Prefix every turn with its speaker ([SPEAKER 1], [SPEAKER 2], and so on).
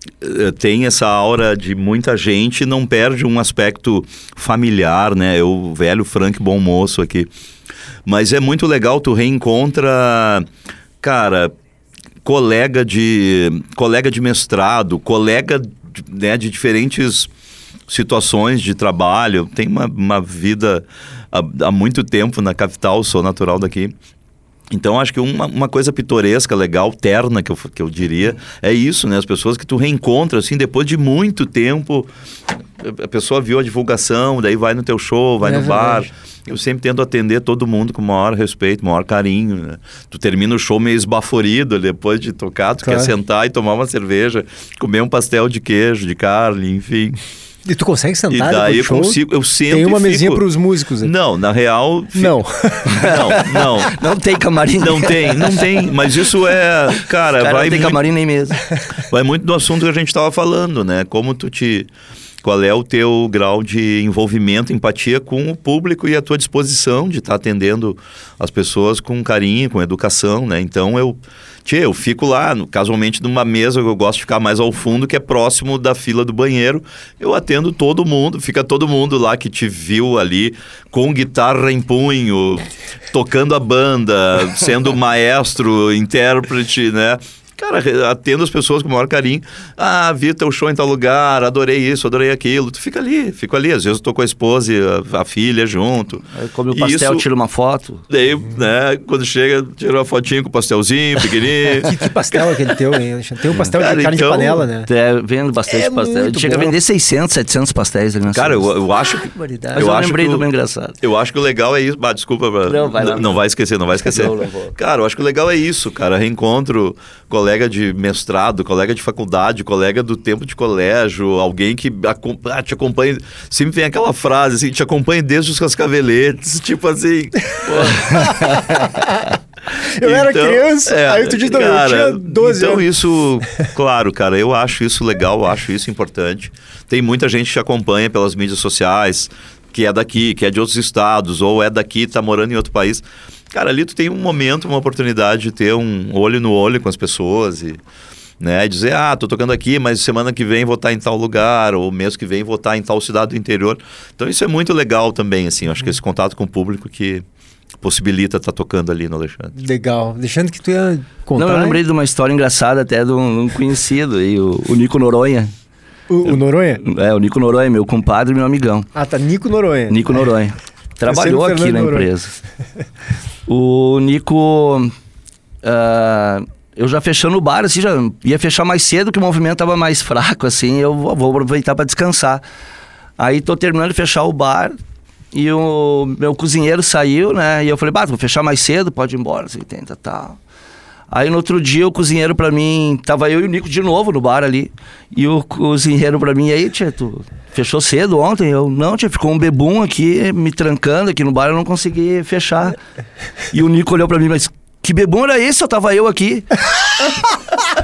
[SPEAKER 1] tem essa aura de muita gente não perde um aspecto familiar, né? Eu, o velho Frank Bom Moço aqui. Mas é muito legal, tu reencontra, cara, colega de colega de mestrado, colega né, de diferentes situações de trabalho. Tem uma, uma vida há, há muito tempo na capital, sou natural daqui. Então, acho que uma, uma coisa pitoresca, legal, terna, que eu, que eu diria, é isso, né? As pessoas que tu reencontra, assim, depois de muito tempo, a pessoa viu a divulgação, daí vai no teu show, vai é no verdade. bar. Eu sempre tento atender todo mundo com o maior respeito, maior carinho, né? Tu termina o show meio esbaforido, depois de tocar, tu claro. quer sentar e tomar uma cerveja, comer um pastel de queijo, de carne, enfim...
[SPEAKER 2] E tu consegue sentar
[SPEAKER 1] e daí eu consigo, eu sempre
[SPEAKER 2] Tem uma mesinha para os músicos.
[SPEAKER 1] Aqui. Não, na real...
[SPEAKER 2] Fico... Não.
[SPEAKER 3] não, não. Não tem camarim.
[SPEAKER 1] Não tem, não tem. Mas isso é, cara,
[SPEAKER 3] cara
[SPEAKER 1] vai
[SPEAKER 3] não tem
[SPEAKER 1] muito,
[SPEAKER 3] camarim nem mesmo.
[SPEAKER 1] Vai muito do assunto que a gente estava falando, né? Como tu te qual é o teu grau de envolvimento, empatia com o público e a tua disposição de estar tá atendendo as pessoas com carinho, com educação, né? Então eu Tchê, eu fico lá, casualmente, numa mesa que eu gosto de ficar mais ao fundo, que é próximo da fila do banheiro. Eu atendo todo mundo, fica todo mundo lá que te viu ali com guitarra em punho, tocando a banda, sendo maestro, intérprete, né? Cara, atendo as pessoas com o maior carinho. Ah, vi teu show em tal lugar, adorei isso, adorei aquilo. Tu fica ali, fico ali. Às vezes eu tô com a esposa e a, a filha junto.
[SPEAKER 3] Aí come o pastel,
[SPEAKER 1] isso,
[SPEAKER 3] tira uma foto.
[SPEAKER 1] Daí, né, quando chega, tira uma fotinho com o pastelzinho, pequenininho.
[SPEAKER 2] que, que, pastel é aquele teu, hein? Tem um pastel cara, de carne então, de panela, né?
[SPEAKER 3] É, vendo bastante é pastel. Chega bom. a vender 600, 700 pastéis ali
[SPEAKER 1] Cara, eu, eu acho que...
[SPEAKER 3] Mas eu, eu lembrei do meu engraçado.
[SPEAKER 1] Eu acho que o legal é isso... Ah, desculpa, não, vai, lá, não, não vai esquecer, não vai esquecer. Não, não cara, eu acho que o legal é isso, cara. Reencontro colega de mestrado, colega de faculdade, colega do tempo de colégio, alguém que ah, te acompanha. Sempre vem aquela frase assim, te acompanha desde os cascaveletes, tipo assim.
[SPEAKER 2] eu então, era criança, é, aí tu disse, não, cara, eu tinha 12
[SPEAKER 1] então
[SPEAKER 2] anos.
[SPEAKER 1] isso, claro, cara, eu acho isso legal, eu acho isso importante. Tem muita gente que te acompanha pelas mídias sociais, que é daqui, que é de outros estados, ou é daqui, tá morando em outro país. Cara, ali tu tem um momento, uma oportunidade de ter um olho no olho com as pessoas e né, dizer, ah, tô tocando aqui, mas semana que vem vou estar em tal lugar, ou mês que vem vou estar em tal cidade do interior. Então isso é muito legal também, assim, eu acho que esse contato com o público que possibilita estar tá tocando ali no Alexandre.
[SPEAKER 2] Legal. Alexandre, que tu ia contar?
[SPEAKER 3] Não, eu lembrei de uma história engraçada até de um, um conhecido aí, o, o Nico Noronha.
[SPEAKER 2] O, o, Noronha?
[SPEAKER 3] É, o Nico Noronha, meu compadre e meu amigão.
[SPEAKER 2] Ah, tá, Nico Noronha.
[SPEAKER 3] Nico Noronha. Trabalhou aqui na Noronha. empresa. O Nico. Uh, eu já fechando o bar, assim, já ia fechar mais cedo, que o movimento tava mais fraco, assim, eu vou, aproveitar para descansar. Aí tô terminando de fechar o bar e o meu cozinheiro saiu, né? E eu falei, bah, vou fechar mais cedo, pode ir embora, assim, tenta tal. Aí no outro dia o cozinheiro para mim, tava eu e o Nico de novo no bar ali. E o cozinheiro para mim, aí, tia, tu fechou cedo ontem? Eu, não, tia, ficou um bebum aqui me trancando aqui no bar, eu não consegui fechar. E o Nico olhou para mim, mas que bebum era esse? Eu tava eu aqui.